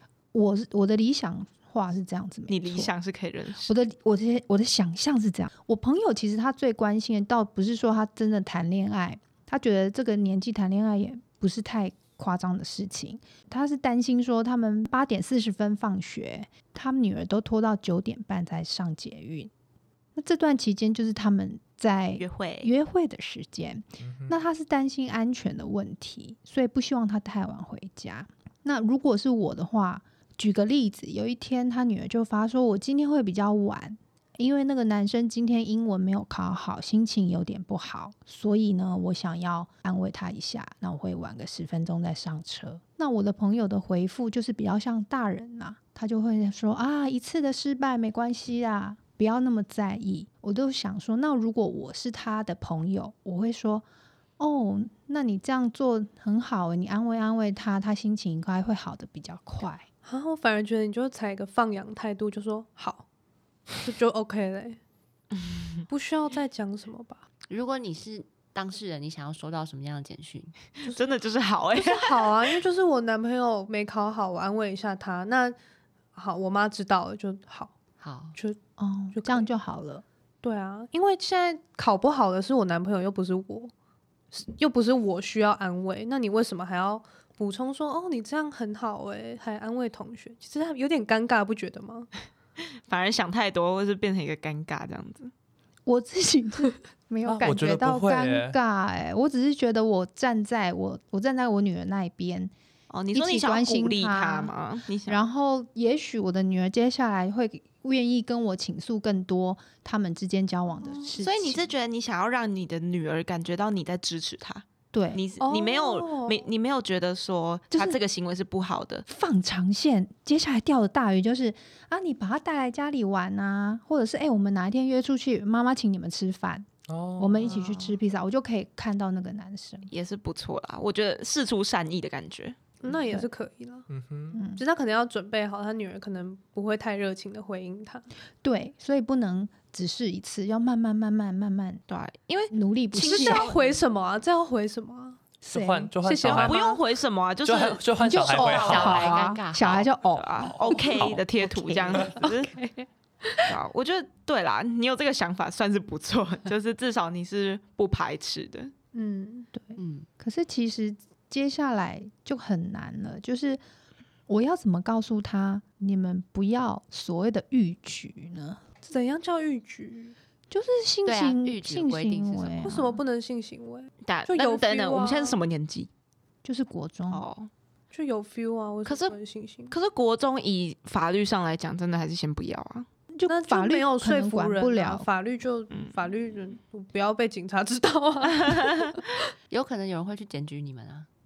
我是我的理想化是这样子，没你理错想是可以认识我，的我的我的想象是这样，我朋友其实他最关心的，倒不是说他真的谈恋爱，他觉得这个年纪谈恋爱也不是太夸张的事情，他是担心说他们八点四十分放学，他们女儿都拖到九点半才上捷运，那这段期间就是他们在约会，约会的时间，嗯那他是担心安全的问题，所以不希望他太晚回家。那如果是我的话，举个例子，有一天他女儿就发说：“我今天会比较晚，因为那个男生今天英文没有考好，心情有点不好，所以呢，我想要安慰他一下，那我会晚个十分钟再上车。”那我的朋友的回复就是比较像大人啦、他就会说：“啊，一次的失败没关系啦，不要那么在意。”我都想说，那如果我是他的朋友，我会说：“哦，那你这样做很好欸，你安慰安慰他，他心情应该会好的比较快。”啊，我反而觉得你就采一个放养态度，就说好，这就 OK 嘞、不需要再讲什么吧？如果你是当事人，你想要收到什么样的简讯？真的就是好哎、就是好啊，因为就是我男朋友没考好，我安慰一下他。那好，我妈知道了就好，好，就哦，就这样就好了。对啊，因为现在考不好的是我男朋友，又不是我，是又不是我需要安慰。那你为什么还要补充说哦，你这样很好诶、还安慰同学？其实他有点尴尬，不觉得吗？ 反而想太多，或是变成一个尴尬这样子。我自己是没啊有我感觉觉得到不会尴耶尬、欸，我只是觉得我站在我我站在我女儿那一边，哦，你说一起你想要关心鼓励他他吗？你想，然后也许我的女儿接下来会愿意跟我倾诉更多他们之间交往的事情。哦所以你是觉得你想要让你的女儿感觉到你在支持她，对你 你没有哦没你没有觉得说就是她这个行为是不好的，放长线，接下来钓的大鱼就是啊，你把她带来家里玩啊，或者是哎、我们哪一天约出去，妈妈请你们吃饭，哦，我们一起去吃披萨，我就可以看到那个男生。也是不错啦。我觉得事出善意的感觉，哦那也对是可以啦。嗯哼，嗯就，是他可能要准备好，他女儿可能不会太热情的回应他。对，所以不能只试一次，要慢慢慢慢慢慢对啊、因为努力不懈。其实这要回什么啊？这要回什么啊？就谁？换就换谢谢小孩妈不妈用回什么啊，就就是换就换你就小孩会哦小好。孩啊尴尬小孩就哦对，啊，OK 的贴图这样子。只是 对啊我觉得对啦，你有这个想法算是不错，就是至少你是不排斥的。嗯，对。嗯，可是其实接下来就很难了，就是我要怎么告诉他，你们不要所谓的阈局呢？怎样叫阈局？就是性对啊行、阈局性规定行是什为、么啊，为什么不能性行为？但就有等等 feel 啊等，我们现在是什么年纪？就是国中、哦，就有 feel 啊？为什可么是不能性行为？可是国中以法律上来讲，真的还是先不要啊。就那法律没有可说能服管人、啊，不了。法律就嗯法律人不要被警察知道 啊。有可能有人会去检举你们啊。